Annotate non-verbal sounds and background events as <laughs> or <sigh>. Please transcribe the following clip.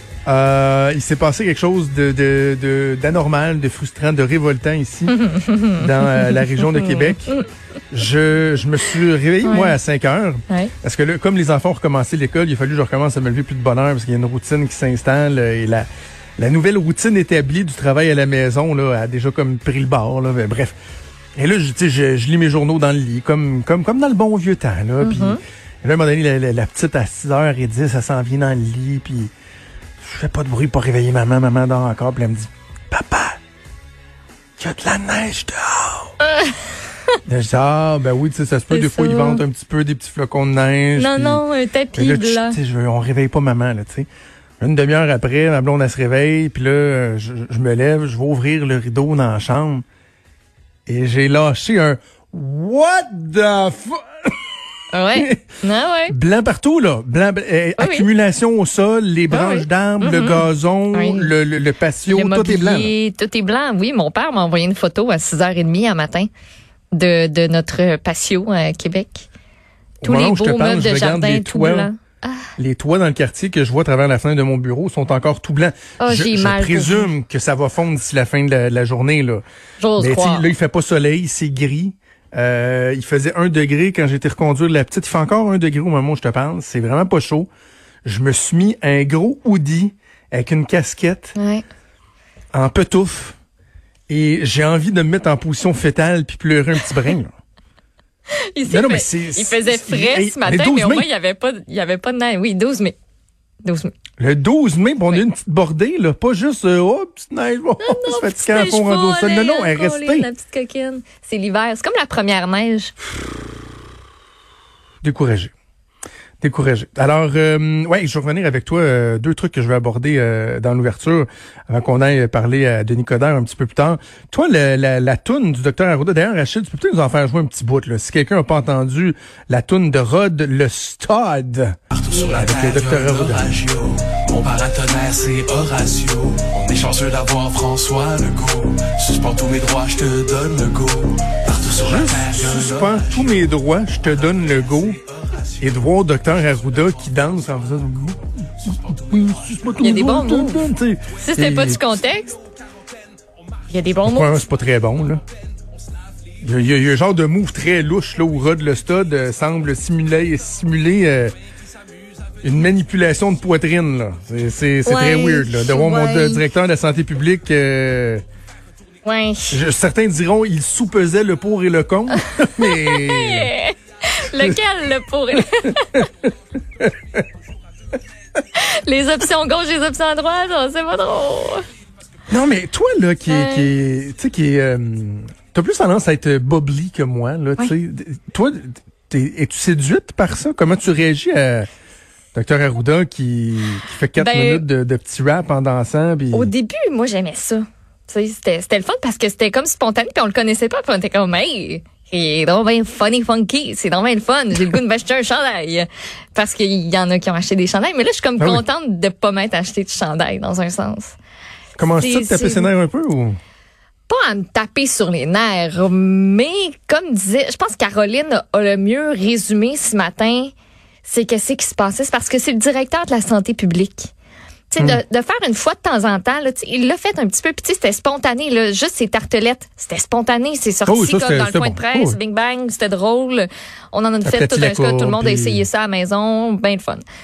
Euh, il s'est passé quelque chose de, de, de- d'anormal, de frustrant, de révoltant ici, <laughs> dans euh, la région de Québec. Je, je me suis réveillé, Ouais. moi, à 5 heures. Ouais. Parce que là, comme les enfants ont recommencé l'école, il a fallu que je recommence à me lever plus de bonne heure parce qu'il y a une routine qui s'installe euh, et la, la nouvelle routine établie du travail à la maison là, a déjà comme pris le bord. Là, bref. Et là, je, tu sais, je, je lis mes journaux dans le lit, comme, comme, comme dans le bon vieux temps. Là, Puis là, à un moment donné, la, la- la petite à 6h10, elle s'en vient dans le lit, puis je fais pas de bruit pour réveiller maman. Maman dort encore, puis elle me dit « Papa, il y a de la neige dehors! <laughs> Là, je dis, ah, ben oui, tu sais, ça se peut, des fois, ils vendent un petit peu des petits flocons de neige. Non, non, un tapis là, tu sais, je veux- on réveille pas maman, là, tu sais. Une demi-heure après, ma blonde, elle se réveille, puis là, euh, je, je me lève, je vais ouvrir le rideau dans la chambre, et j'ai lâché un « What the fuck? Ouais? Non, <laughs> ouais. Blanc partout, là. Blanc, euh, Oui, oui. accumulation au sol, les branches oui. d'arbres, le Mhm. gazon, le, le, le patio, Le tout est blanc. là. tout est blanc. Oui, mon père m'a envoyé une photo à 6h30 un matin de, de notre patio à Québec. Tous les beaux parle, meubles de jardin tout toits. Blancs. Les toits dans le quartier que je vois à travers la fenêtre de mon bureau sont encore tout blancs. Oh, je présume que ça va fondre d'ici la fin de la, la journée, là. J'ose Mais là, il fait pas soleil, c'est gris. Euh, il faisait un degré quand j'étais reconduire la petite. Il fait encore un degré au moment où je te parle. C'est vraiment pas chaud. Je me suis mis un gros hoodie avec une casquette Ouais. en petouffe. Et j'ai envie de me mettre en position fétale puis pleurer un petit brin. là. Ici, Non, non, il, mais fait- c'est- il faisait c'est- frais ce matin, 12 mais au moins, il n'y avait, pas- il y avait pas de neige. Oui, 12 mai. 12 mai. Le 12 mai, on a Oui. une petite bordée, là. Pas juste, euh, oh, petite neige, bon, à fond en sol. Non, non, elle est restée. La petite coquine. C'est l'hiver. C'est comme la première neige. Découragé. Découragé. Alors, euh, ouais, je vais revenir avec toi. euh, deux trucs que je vais aborder euh, dans l'ouverture avant qu'on aille parler à Denis Coderre un petit peu plus tard. Toi, le- la, la toune du docteur Arruda, d'ailleurs, Rachid, tu peux peut-être nous en faire jouer un petit bout. Là. Si quelqu'un n'a pas entendu la toune de Rod, le Stade. Partout sur la Avec le docteur Arruda. Mon paratonnerre, c'est Horatio. On est chanceux d'avoir François Legault. Suspends tous mes droits, je te donne le go. Partout sur la terre, Suspends tous mes droits, je te donne le go. Et de voir docteur Arruda qui danse en faisant... Il y a des bons sais. Si c'était pas du contexte, il y a des bons mots. Ouais, c'est pas très bon, là. Il y, a, il y un genre de move très louche, là, où Rod Lestad euh, semble simuler, simuler euh, une manipulation de poitrine, là. C'est, très weird, là. De voir mon ouais. euh, directeur de la santé publique, euh, Ouais. je- certains diront, il sous-pesait le pour et le contre, <laughs> mais... <laughs> Lequel, le pour Les options gauche, les options droite, on sait pas trop. Non, mais toi, là, qui est, Ouais. qui est, tu sais, qui est, euh, t'as plus tendance à être bubbly que moi, là, tu sais. Toi, es-tu séduite par ça? Comment tu réagis à Dr. Arruda qui, qui fait quatre Ben, minutes de, de petit rap en dansant? Au début, moi, j'aimais ça. C'était le fun parce que c'était comme spontané, puis on le connaissait pas, puis on était comme, hey, il est donc bien funny, funky, c'est donc bien le fun, j'ai le goût de m'acheter un chandail. Parce qu'il y en a qui ont acheté des chandails, mais là, je suis comme Ah oui. contente de pas m'être acheté de chandail, dans un sens. Commences-tu à c'est- te taper c'est- ses nerfs un peu ou? pas à me taper sur les nerfs, mais comme disait, je pense que Caroline a le mieux résumé ce matin, c'est que c'est qui se passait, c'est parce que c'est le directeur de la santé publique. Tu sais, de, de faire une fois de temps en temps, là, il l'a fait un petit peu, puis c'était spontané, là, juste ses tartelettes, c'était spontané, c'est sorti Oh ça, comme dans le coin bon. de presse, Oh bing bang, c'était drôle. On en a fait tout un cas, tout le monde a essayé ça à la maison, ben de fun.